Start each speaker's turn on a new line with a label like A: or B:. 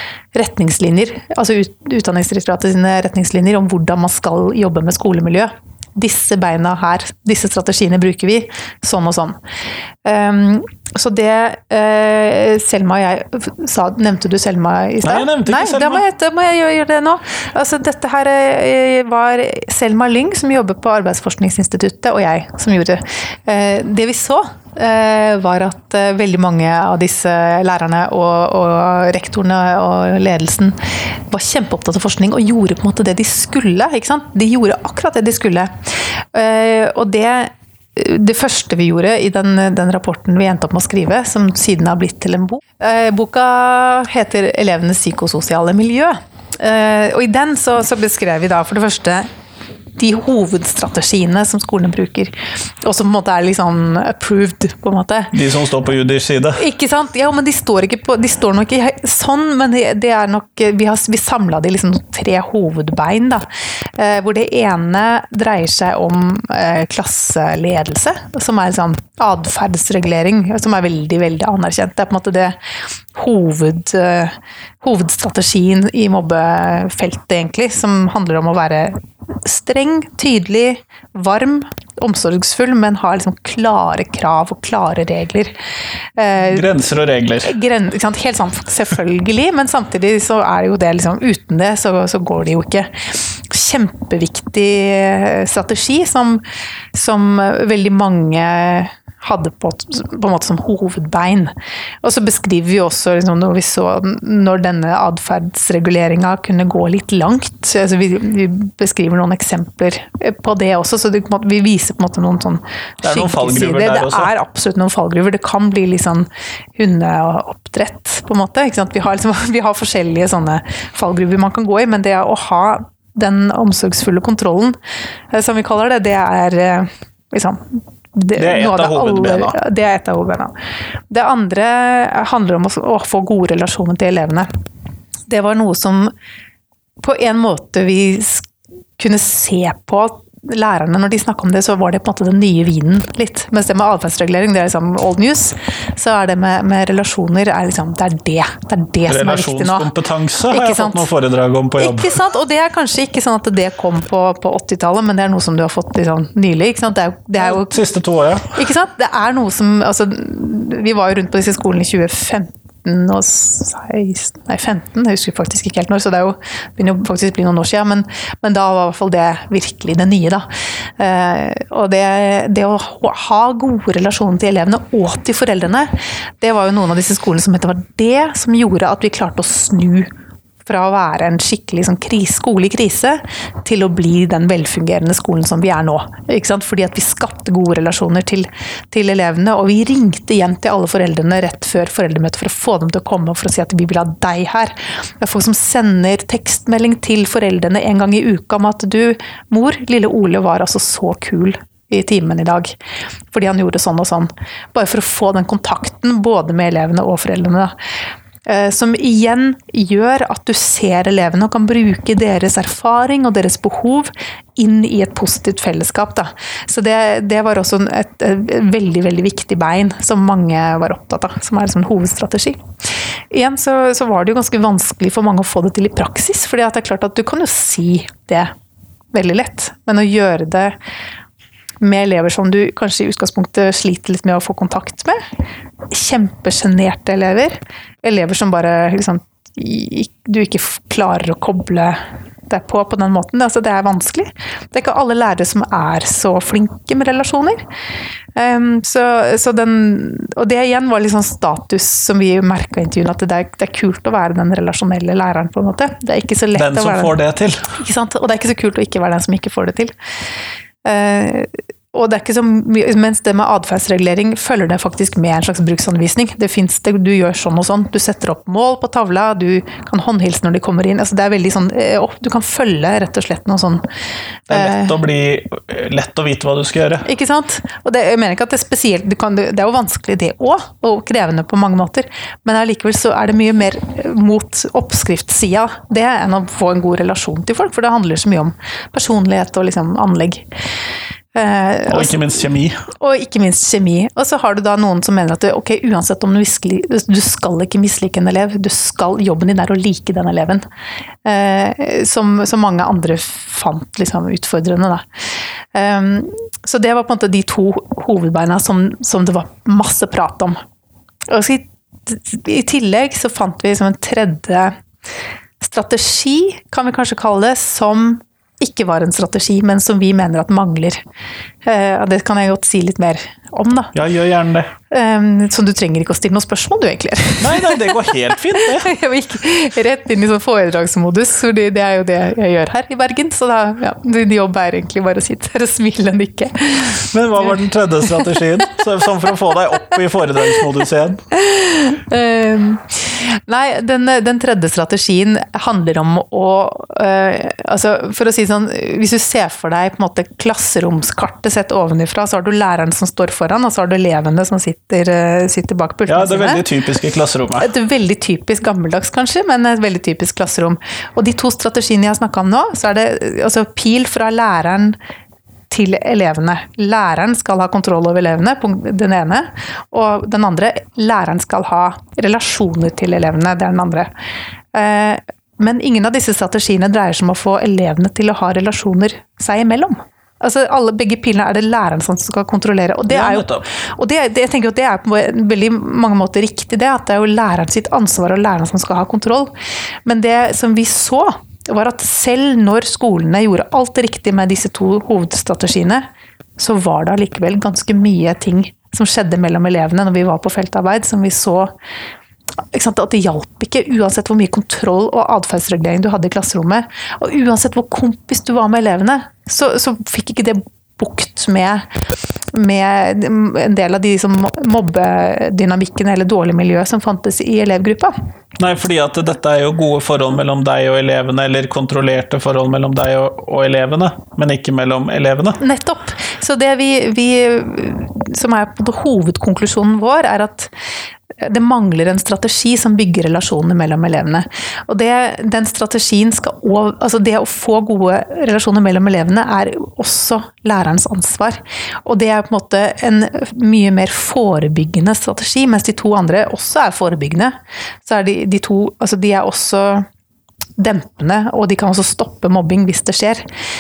A: retningslinjer, altså Utdanningsdirektoratet sine retningslinjer om hvordan man skal jobbe med skolemiljø disse beina her, disse strategiene bruker vi, sånn og sånn. Um, så det eh, Selma og jeg sa, Nevnte du Selma i stad?
B: Nei, jeg nevnte ikke
A: Nei,
B: Selma.
A: Da må jeg, da må jeg gjøre, gjøre det nå. Altså, dette her eh, var Selma Lyng, som jobber på Arbeidsforskningsinstituttet, og jeg som gjorde det. Eh, det vi så, eh, var at eh, veldig mange av disse lærerne og, og rektorene og ledelsen var kjempeopptatt av forskning og gjorde på en måte det de skulle. Ikke sant? De gjorde akkurat det de skulle. Eh, og det det første vi gjorde i den, den rapporten vi endte opp med å skrive, som siden har blitt til en bok eh, Boka heter 'Elevenes psykososiale miljø'. Eh, og i den så, så beskrev vi da for det første de hovedstrategiene som skolene bruker, og som på en måte er liksom approved, på en måte.
B: De som står på Judis side.
A: Ikke sant? Ja, men de står, ikke på, de står nok ikke sånn, men det, de er nok Vi, har, vi samla de liksom tre hovedbein, da. Eh, hvor det ene dreier seg om eh, klasseledelse, som er liksom atferdsregulering, som er veldig, veldig anerkjent. Det er på en måte det hoved, eh, hovedstrategien i mobbefeltet, egentlig, som handler om å være streng, tydelig, varm, omsorgsfull, men har liksom klare krav og klare regler. Eh,
B: Grenser og regler.
A: gren? Helt sånn selvfølgelig, men samtidig så er det jo det liksom Uten det så, så går det jo ikke. Kjempeviktig eh, strategi som, som veldig mange hadde på, på en måte som hovedbein. Og så beskriver vi også liksom, når vi så når denne atferdsreguleringa kunne gå litt langt. Altså, vi, vi beskriver noen eksempler på det også, så det, måte, vi viser på en måte noen sånn
B: er
A: skyggesider.
B: der
A: Det er absolutt noen fallgruver. Det kan bli litt sånn hundeoppdrett, på en måte. Vi, har liksom, vi har forskjellige sånne fallgruver man kan gå i, men det å ha den omsorgsfulle kontrollen, eh, som vi kaller det, det er eh, liksom det,
B: Det er et av
A: aller-
B: hovedbena.
A: Det er et av hovedbena. Det andre handler om å, å få gode relasjoner til elevene. Det var noe som på en måte vi kunne se på lærerne, når de snakka om det, så var det på en måte den nye vinen litt. Mens det med atferdsregulering, det er liksom old news. Så er det med, med relasjoner, er liksom, det er det. Det er det som er viktig nå.
B: Relasjonskompetanse har jeg fått noen foredrag om på jobb.
A: Ikke sant? Og det er kanskje ikke sånn at det kom på, på 80-tallet, men det er noe som du har fått liksom nylig. Ikke sant? Det er, det er jo
B: Siste to åra.
A: ikke sant? Det er noe som altså, Vi var jo rundt på disse skolene i 2015 og 16, nei 15, jeg husker faktisk ikke helt når, så det jo, begynner faktisk å bli noen år siden, men, men da var i hvert fall det virkelig det nye. da. Eh, og det, det å ha gode relasjoner til elevene og til foreldrene, det var jo noen av disse skolene som het det som gjorde at vi klarte å snu fra å være en skikkelig sånn kris, skole i krise, til å bli den velfungerende skolen som vi er nå. Ikke sant? Fordi at vi skapte gode relasjoner til, til elevene, og vi ringte hjem til alle foreldrene rett før foreldremøtet for å få dem til å komme og for å si at vi vil ha deg her. Det er folk som sender tekstmelding til foreldrene en gang i uka om at du, mor, lille Ole var altså så kul i timen i dag. Fordi han gjorde sånn og sånn. Bare for å få den kontakten både med elevene og foreldrene. da. Eh, Som igjen gjør at du ser elevene og kan bruke deres erfaring og deres behov inn i et positivt fellesskap. Da. Så det, det var også et, et veldig veldig viktig bein som mange var opptatt av, som er en hovedstrategi. Igjen så, så var det jo ganske vanskelig for mange å få det til i praksis, fordi det er klart at du kan jo si det veldig lett, men å gjøre det med elever som du kanskje i utgangspunktet sliter litt med å få kontakt med. Kjempesjenerte elever. Elever som bare liksom, du ikke klarer å koble deg på på den måten. Altså, det er vanskelig. Det er ikke alle lærere som er så flinke med relasjoner. Um, så, så den, og det igjen var litt sånn status som vi merka i intervjuene, at det er, det er kult å være den relasjonelle læreren. på en måte. Det er ikke så lett
B: Den
A: å
B: som
A: være
B: får det til.
A: ikke sant? Og det er ikke så kult å ikke være den som ikke får det til. Eh, og det er ikke så mens det med atferdsregulering følger det faktisk med en slags bruksanvisning. Det finnes det, Du gjør sånn og sånn. Du setter opp mål på tavla, du kan håndhilse når de kommer inn. Altså det er veldig sånn, eh, Du kan følge rett og slett noe sånn
B: Det er lett å, bli, lett å vite hva du skal gjøre.
A: Ikke sant? Og det, jeg mener ikke at det er spesielt, kan, det er jo vanskelig det òg, og krevende på mange måter, men allikevel så er det mye mer eh, mot oppskriftssida det enn å få en god relasjon til folk, for det handler så mye om personlighet og liksom anlegg. Eh,
B: Og ikke minst kjemi.
A: og ikke minst kjemi. Og så har du da noen som mener at ok, uansett om du miskli, du skal ikke mislike en elev, du skal, jobben din er å like den eleven. Eh, som, som mange andre fant liksom utfordrende, da. Eh, så det var på en måte de to hovedbeina som, som det var masse prat om. Og så i, I tillegg så fant vi liksom en tredje strategi, kan vi kanskje kalle det, som ikke var en strategi, men som vi mener at mangler. Eh, det kan jeg godt si litt mer om, da.
B: Ja, gjør gjerne det.
A: Så du trenger ikke å stille noen spørsmål, du, egentlig.
B: Nei, nei, det går helt fint, det.
A: Jeg gikk rett inn i sånn foredragsmodus, for det er jo det jeg gjør her i Bergen. Så da, ja, din jobb er egentlig bare å sitte her og smile og nikke.
B: Men hva var den tredje strategien? Sånn for å få deg opp i foredragsmodus igjen.
A: Nei, den, den tredje strategien handler om å øh, altså For å si det sånn, hvis du ser for deg på en måte klasseromskartet sett ovenifra, så har du læreren som står foran, og så har du elevene som sitter, uh, sitter bak
B: Ja, det er veldig typisk i klasserommet.
A: Et veldig typisk gammeldags, kanskje, men et veldig typisk klasserom. Og de to strategiene jeg har snakka om nå, så er det altså pil fra læreren til elevene. Læreren skal ha kontroll over elevene, den ene. Og den andre, læreren skal ha relasjoner til elevene. Det er den andre. Eh, Men ingen av disse strategiene dreier seg om å få elevene til å ha relasjoner seg imellom. Altså alle, Begge pilene er det læreren som skal kontrollere. Og det er jo, og det, det, jeg tenker at det er på veldig mange måter riktig, det. At det er jo læreren sitt ansvar og læreren som skal ha kontroll. Men det som vi så, var at selv når skolene gjorde alt riktig med disse to hovedstrategiene, så var det allikevel ganske mye ting som skjedde mellom elevene når vi var på feltarbeid, som vi så sant, at det hjalp ikke, uansett hvor mye kontroll og atferdsregulering du hadde i klasserommet. Og uansett hvor kompis du var med elevene, så, så fikk ikke det bukt med, med en del av de liksom, mobbedynamikken eller dårlig miljø som fantes i elevgruppa.
B: Nei, fordi at dette er jo gode forhold mellom deg og elevene, eller kontrollerte forhold mellom deg og, og elevene, men ikke mellom elevene.
A: Nettopp. Så det vi, vi Som er på hovedkonklusjonen vår, er at det mangler en strategi som bygger relasjoner mellom elevene. Og det, den strategien skal også, altså det å få gode relasjoner mellom elevene er også lærerens ansvar. Og det er på en måte en mye mer forebyggende strategi, mens de to andre også er forebyggende. Så er de, de to altså de er også dempende, og de kan også stoppe mobbing hvis det skjer.